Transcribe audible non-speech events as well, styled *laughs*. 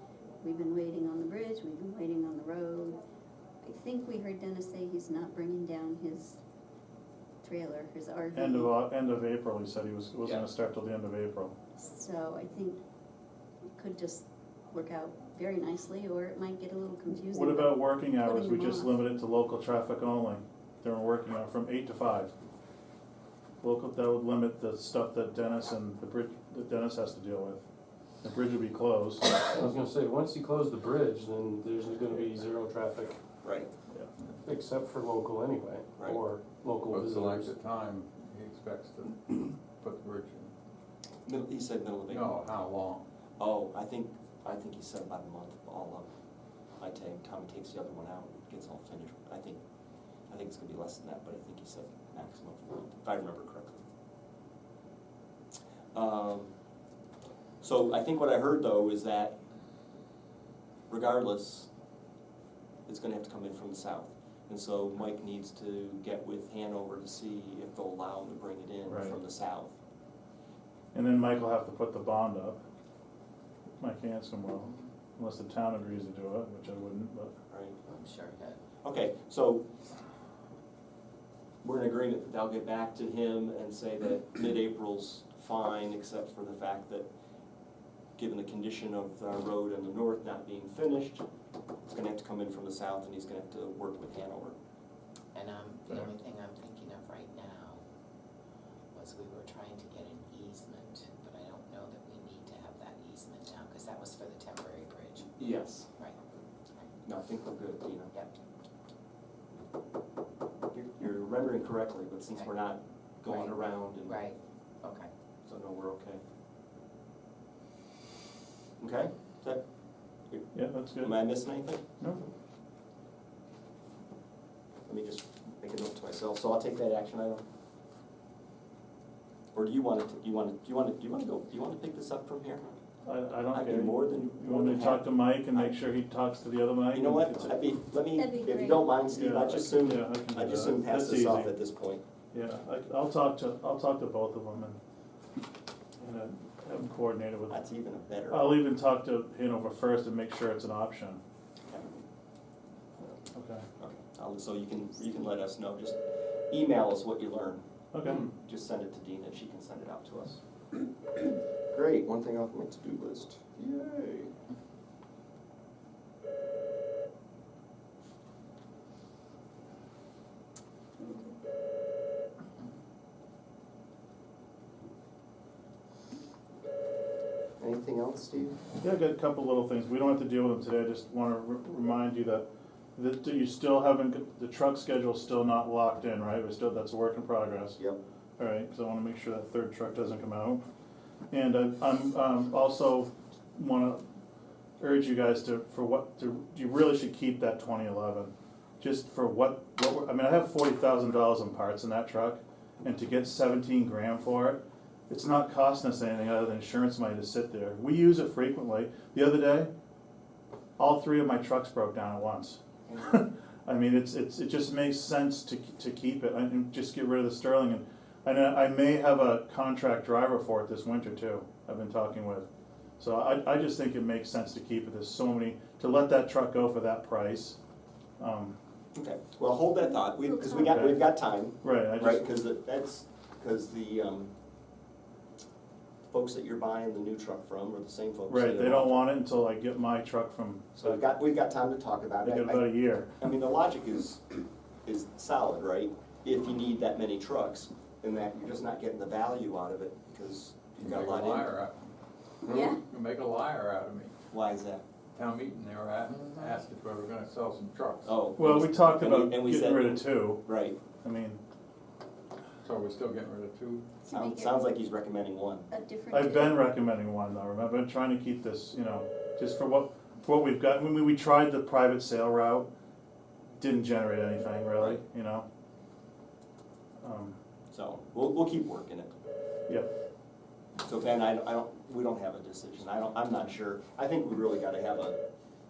We've been waiting on the bridge, we've been waiting on the road. I think we heard Dennis say he's not bringing down his trailer, his RV. End of, uh, end of April, he said he was, was Yeah. gonna start till the end of April. So I think it could just work out very nicely, or it might get a little confusing. What but- about working hours? putting We them just off. limit it to local traffic only during working hour, from eight to five. Local, that would limit the stuff that Dennis and the bridge, that Dennis has to deal with. The bridge would be closed. I was gonna say, once you close the bridge, then there's gonna be zero traffic, Right. except for local anyway, Right. or local But select visitors. the time he expects to put the bridge in. Middle, he said middle of April. No, how long? Oh, I think, I think he said about a month, all up. I take, Tommy takes the other one out, and gets all finished, I think, I think it's gonna be less than that, but I think he said maximum for a month, if I remember correctly. Um, so I think what I heard though is that regardless, it's gonna have to come in from the south. And so Mike needs to get with Hanover to see if they'll allow him to bring it in from Right. the south. And then Mike will have to put the bond up. Mike Hanson will, unless the town agrees to do it, which I wouldn't, but. Right. I'm sure that Okay, so we're in agreement that they'll get back to him and say that mid-April's fine, except for the fact that, given the condition of our road and the north not being finished, it's gonna have to come in from the south and he's gonna have to work with Hanover. And um, the Yeah. only thing I'm thinking of right now was we were trying to get an easement, but I don't know that we need to have that easement now, cause that was for the temporary bridge, Yes. right? No, I think we're good, Dina. Yep, You're- You're remembering correctly, but since we're not going Right. around and, right, okay. so no, we're okay. Okay, is that, Yeah, that's good. am I missing anything? No. Let me just make a note to myself, so I'll take that action item. Or do you want to, you want to, do you want to, do you want to go, do you want to pick this up from here? I, I I'd don't be care. more than- You more want me than to talk happy. to Mike and make sure he talks to the other Mike? You know and- what, I'd be, let me, That'd be if you great. don't mind, Steve, Yeah, I'd just I can- soon, yeah, can do I'd just that. soon pass That's this off easy. at this point. Yeah, I, I'll talk to, I'll talk to both of them and, and uh, have them coordinated with. That's even a better. I'll even talk to Hanover first and make sure it's an option. Okay, Okay. okay. I'll- So you can, you can let us know, just email us what you learn. Okay, Just send it to Dina, she can send it out to us. *clears throat* Great, one thing off my to-do list, yay. Anything else, Steve? yeah, I've got a couple little things, we don't have to deal with them today, I just wanna re- remind you that, that you still haven't, got- the truck schedule's still not locked in, right? We still, that's a work in progress. Yep. All right, because I want to make sure that third truck doesn't come out. And I- I'm um, also want to urge you guys to, for what, to you really should keep that 2011. Just for what, what we're- I mean, I have $40,000 in parts in that truck, and to get 17 grand for it, it's not costing us anything other than insurance money to sit there. We use it frequently. The other day, all three of my trucks broke down at once. *laughs* I mean, it's, it's, it just makes sense to, to keep it, and just get rid of the Sterling, and, and I I may have a contract driver for it this winter too, I've been talking with. So I, I just think it makes sense to keep it, there's so many, to let that truck go for that price, um, Okay, well, hold that thought, we, because we got, we've got time. right, I just, Right, because that's, because the, um, folks that you're buying the new truck from are the same folks. that right, they are- don't want it until I get my truck from, So we've got, we've got time to talk about they got it. about I- a year. I mean, the logic is, is solid, right? If you need that many trucks, and that you're just not getting the value out of it, because you've got a Make lot in. liar out- Yeah. You make a liar out of me. Why is that? Town meeting, they were at, asked if we were gonna sell some trucks. Mm-hmm. Oh. Well, we talked and we- about and we getting said- rid of two, Right, I mean, So we're still getting rid of two? To make sounds, it sounds like he's recommending one. a different. I've been recommending one though, remember, I'm trying to keep this, you know, just for what, for what we've got, I mean, we tried the private sale route, didn't generate anything really, Right. you know? Um, So, we'll, we'll keep working it. Yeah. So Ben, I, I don't, we don't have a decision, I don't, I'm not sure, I think we really gotta have a,